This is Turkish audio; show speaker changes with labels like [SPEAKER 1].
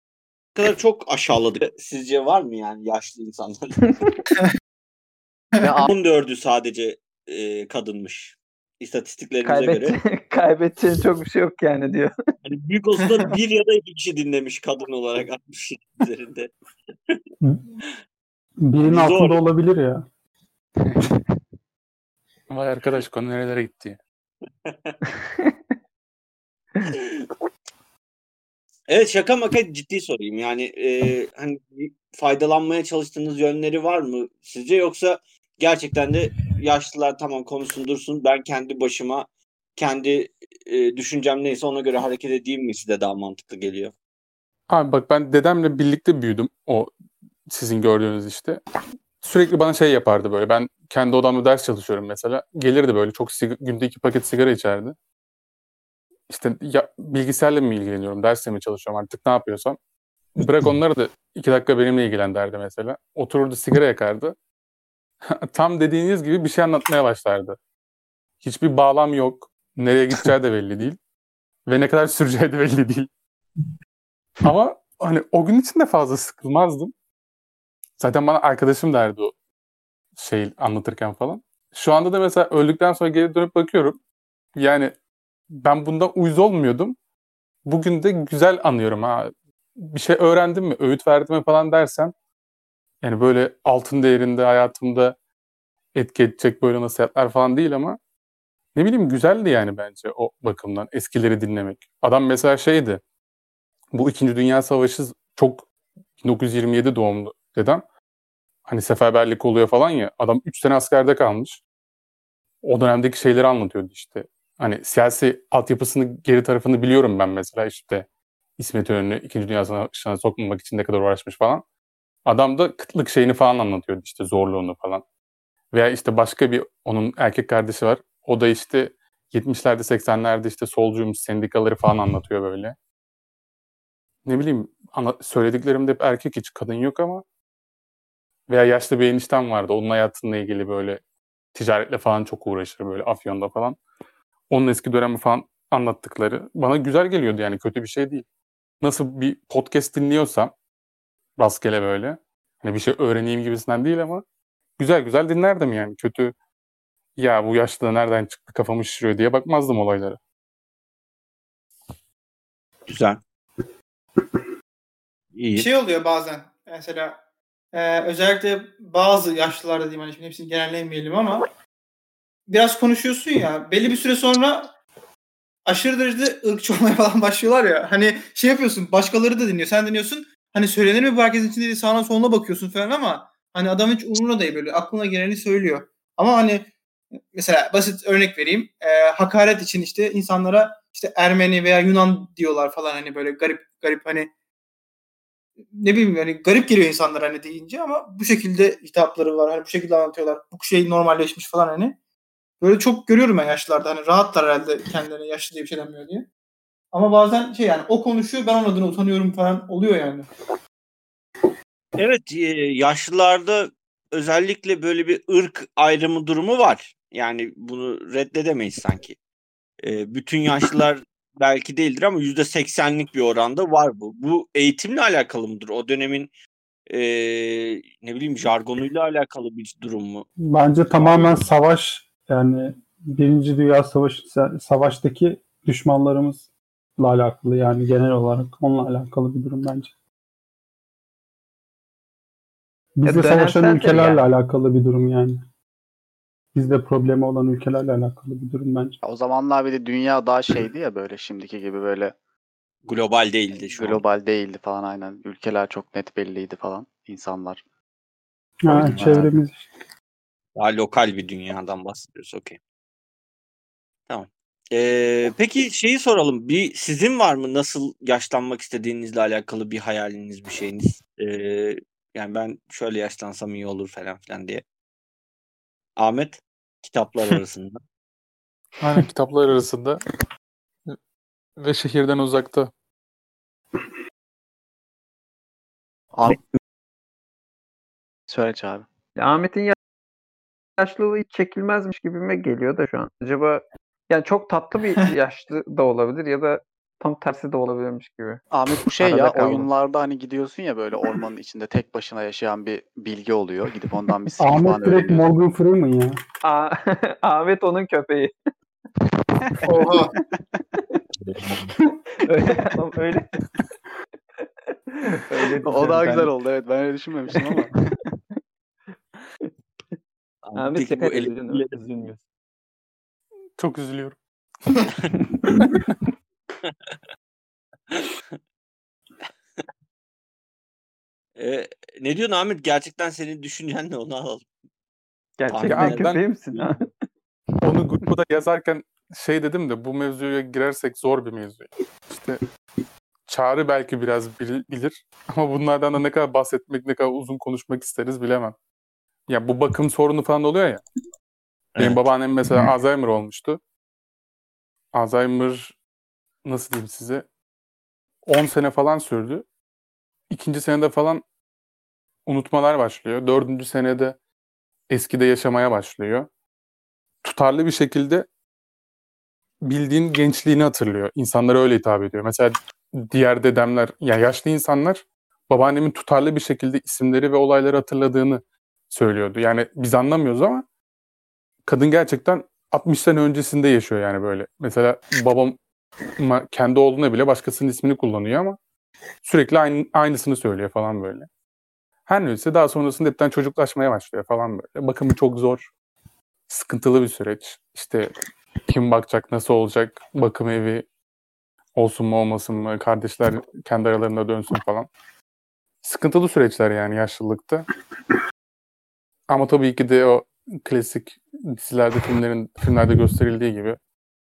[SPEAKER 1] kadar çok aşağıladık. Sizce var mı yani yaşlı insanlar?
[SPEAKER 2] Ve a-
[SPEAKER 1] 14'ü sadece e, kadınmış. İstatistiklerimize göre.
[SPEAKER 3] Kaybet, kaybedeceğin çok bir şey yok yani diyor.
[SPEAKER 1] Hani büyük olsa da bir ya da iki kişi dinlemiş kadın olarak 60 üzerinde.
[SPEAKER 4] Birinin
[SPEAKER 1] Zor.
[SPEAKER 4] altında olabilir ya.
[SPEAKER 5] Vay arkadaş konu nerelere gitti.
[SPEAKER 1] Evet şaka maka ciddi sorayım. Yani e, hani faydalanmaya çalıştığınız yönleri var mı sizce yoksa gerçekten de yaşlılar tamam konuşsun dursun ben kendi başıma kendi e, düşüncem neyse ona göre hareket edeyim mi size daha mantıklı geliyor?
[SPEAKER 5] Abi bak ben dedemle birlikte büyüdüm. O sizin gördüğünüz işte. Sürekli bana şey yapardı böyle. Ben kendi odamda ders çalışıyorum mesela. Gelirdi böyle çok sig- günde iki paket sigara içerdi. İşte ya, bilgisayarla mı ilgileniyorum, dersle mi çalışıyorum artık ne yapıyorsam. Bırak onları da iki dakika benimle ilgilen derdi mesela. Otururdu sigara yakardı. Tam dediğiniz gibi bir şey anlatmaya başlardı. Hiçbir bağlam yok. Nereye gideceği de belli değil. Ve ne kadar süreceği de belli değil. Ama hani o gün için de fazla sıkılmazdım. Zaten bana arkadaşım derdi o şey anlatırken falan. Şu anda da mesela öldükten sonra geri dönüp bakıyorum. Yani ben bundan uyuz olmuyordum. Bugün de güzel anıyorum ha. Bir şey öğrendim mi, öğüt verdim mi falan dersen yani böyle altın değerinde hayatımda etki edecek böyle nasihatler falan değil ama ne bileyim güzeldi yani bence o bakımdan eskileri dinlemek. Adam mesela şeydi bu İkinci Dünya Savaşı çok 1927 doğumlu dedem. Hani seferberlik oluyor falan ya. Adam 3 sene askerde kalmış. O dönemdeki şeyleri anlatıyordu işte. Hani siyasi altyapısını geri tarafını biliyorum ben mesela işte İsmet İnönü 2. Dünya Savaşı'na sokmamak için ne kadar uğraşmış falan. Adam da kıtlık şeyini falan anlatıyordu işte zorluğunu falan. Veya işte başka bir onun erkek kardeşi var. O da işte 70'lerde 80'lerde işte solcuymuş sendikaları falan anlatıyor böyle ne bileyim ana, söylediklerimde hep erkek hiç kadın yok ama veya yaşlı bir eniştem vardı. Onun hayatıyla ilgili böyle ticaretle falan çok uğraşır böyle Afyon'da falan. Onun eski dönemi falan anlattıkları bana güzel geliyordu yani kötü bir şey değil. Nasıl bir podcast dinliyorsam rastgele böyle hani bir şey öğreneyim gibisinden değil ama güzel güzel dinlerdim yani kötü ya bu yaşta nereden çıktı kafamı şişiriyor diye bakmazdım olaylara.
[SPEAKER 1] Güzel. İyi.
[SPEAKER 6] Şey oluyor bazen mesela e, özellikle bazı yaşlılarda diyeyim hani şimdi hepsini genellemeyelim ama biraz konuşuyorsun ya belli bir süre sonra aşırı derecede ırkçı olmaya falan başlıyorlar ya. Hani şey yapıyorsun başkaları da dinliyor sen dinliyorsun hani söylenir mi bu herkesin içinde sağına soluna bakıyorsun falan ama hani adam hiç umuruna değil böyle aklına geleni söylüyor. Ama hani mesela basit örnek vereyim e, hakaret için işte insanlara işte Ermeni veya Yunan diyorlar falan hani böyle garip garip hani ne bileyim yani garip geliyor insanlar hani deyince ama bu şekilde hitapları var. Hani bu şekilde anlatıyorlar. Bu şey normalleşmiş falan hani. Böyle çok görüyorum ben yaşlılarda. Hani rahatlar herhalde kendilerine yaşlı diye bir şey denmiyor diye. Ama bazen şey yani o konuşuyor ben onun adına utanıyorum falan oluyor yani.
[SPEAKER 1] Evet e, yaşlılarda özellikle böyle bir ırk ayrımı durumu var. Yani bunu reddedemeyiz sanki. E, bütün yaşlılar belki değildir ama yüzde seksenlik bir oranda var bu. Bu eğitimle alakalı mıdır? O dönemin e, ne bileyim jargonuyla alakalı bir durum mu?
[SPEAKER 4] Bence tamamen savaş yani Birinci Dünya Savaşı savaştaki düşmanlarımızla alakalı yani genel olarak onunla alakalı bir durum bence. Bizle savaşan ülkelerle
[SPEAKER 3] yani.
[SPEAKER 4] alakalı bir durum yani. Bizde problemi olan ülkelerle alakalı bir durum bence.
[SPEAKER 2] o zamanlar bir de dünya daha şeydi ya böyle şimdiki gibi böyle
[SPEAKER 1] Global değildi şu an.
[SPEAKER 2] global değildi falan aynen. Ülkeler çok net belliydi falan insanlar.
[SPEAKER 4] Ha,
[SPEAKER 2] Oyun
[SPEAKER 4] çevremiz
[SPEAKER 1] Daha lokal bir dünyadan bahsediyoruz. Okey. Tamam. Ee, peki şeyi soralım. Bir sizin var mı nasıl yaşlanmak istediğinizle alakalı bir hayaliniz, bir şeyiniz? Ee, yani ben şöyle yaşlansam iyi olur falan filan diye. Ahmet kitaplar arasında.
[SPEAKER 5] Aynen kitaplar arasında ve şehirden uzakta.
[SPEAKER 2] Abi, Süreç abi.
[SPEAKER 3] Ya Ahmet'in ya- yaşlılığı hiç çekilmezmiş gibime geliyor da şu an. Acaba yani çok tatlı bir yaşlı da olabilir ya da tam tersi de olabilirmiş gibi.
[SPEAKER 2] Ahmet bu şey
[SPEAKER 3] Arada
[SPEAKER 2] ya
[SPEAKER 3] kaldı.
[SPEAKER 2] oyunlarda hani gidiyorsun ya böyle ormanın içinde tek başına yaşayan bir bilgi oluyor. Gidip ondan bir falan
[SPEAKER 4] Ahmet direkt. Morgan Freeman ya.
[SPEAKER 3] Aa, Ahmet onun köpeği.
[SPEAKER 6] Oha.
[SPEAKER 3] öyle, öyle. öyle
[SPEAKER 2] O daha
[SPEAKER 3] düşünüyorum
[SPEAKER 2] güzel
[SPEAKER 3] ben.
[SPEAKER 2] oldu evet ben öyle düşünmemiştim ama.
[SPEAKER 3] Ahmet
[SPEAKER 1] Peki bu
[SPEAKER 3] üzülmüyor. üzülmüyor.
[SPEAKER 5] Çok üzülüyorum.
[SPEAKER 1] Ee, ne diyorsun Ahmet? Gerçekten senin düşüncen ne onu alalım.
[SPEAKER 3] Gerçekten
[SPEAKER 1] Ya
[SPEAKER 5] ben-
[SPEAKER 3] köpeği misin? ha?
[SPEAKER 5] Onu grupta yazarken şey dedim de bu mevzuya girersek zor bir mevzu. İşte Çağrı belki biraz bil- bilir ama bunlardan da ne kadar bahsetmek, ne kadar uzun konuşmak isteriz bilemem. Ya bu bakım sorunu falan oluyor ya. Benim
[SPEAKER 1] Evet.
[SPEAKER 5] babaannem mesela Alzheimer olmuştu. Alzheimer nasıl diyeyim size 10 sene falan sürdü. İkinci senede falan unutmalar başlıyor. Dördüncü senede eskide yaşamaya başlıyor. Tutarlı bir şekilde bildiğin gençliğini hatırlıyor. İnsanlara öyle hitap ediyor. Mesela diğer dedemler, ya yaşlı insanlar babaannemin tutarlı bir şekilde isimleri ve olayları hatırladığını söylüyordu. Yani biz anlamıyoruz ama kadın gerçekten 60 sene öncesinde yaşıyor yani böyle. Mesela babam kendi oğluna bile başkasının ismini kullanıyor ama sürekli aynı, aynısını söylüyor falan böyle. Her neyse daha sonrasında hepten çocuklaşmaya başlıyor falan böyle. Bakımı çok zor. Sıkıntılı bir süreç. İşte kim bakacak, nasıl olacak, bakım evi olsun mu olmasın mı, kardeşler kendi aralarında dönsün falan. Sıkıntılı süreçler yani yaşlılıkta. Ama tabii ki de o klasik dizilerde, filmlerin filmlerde gösterildiği gibi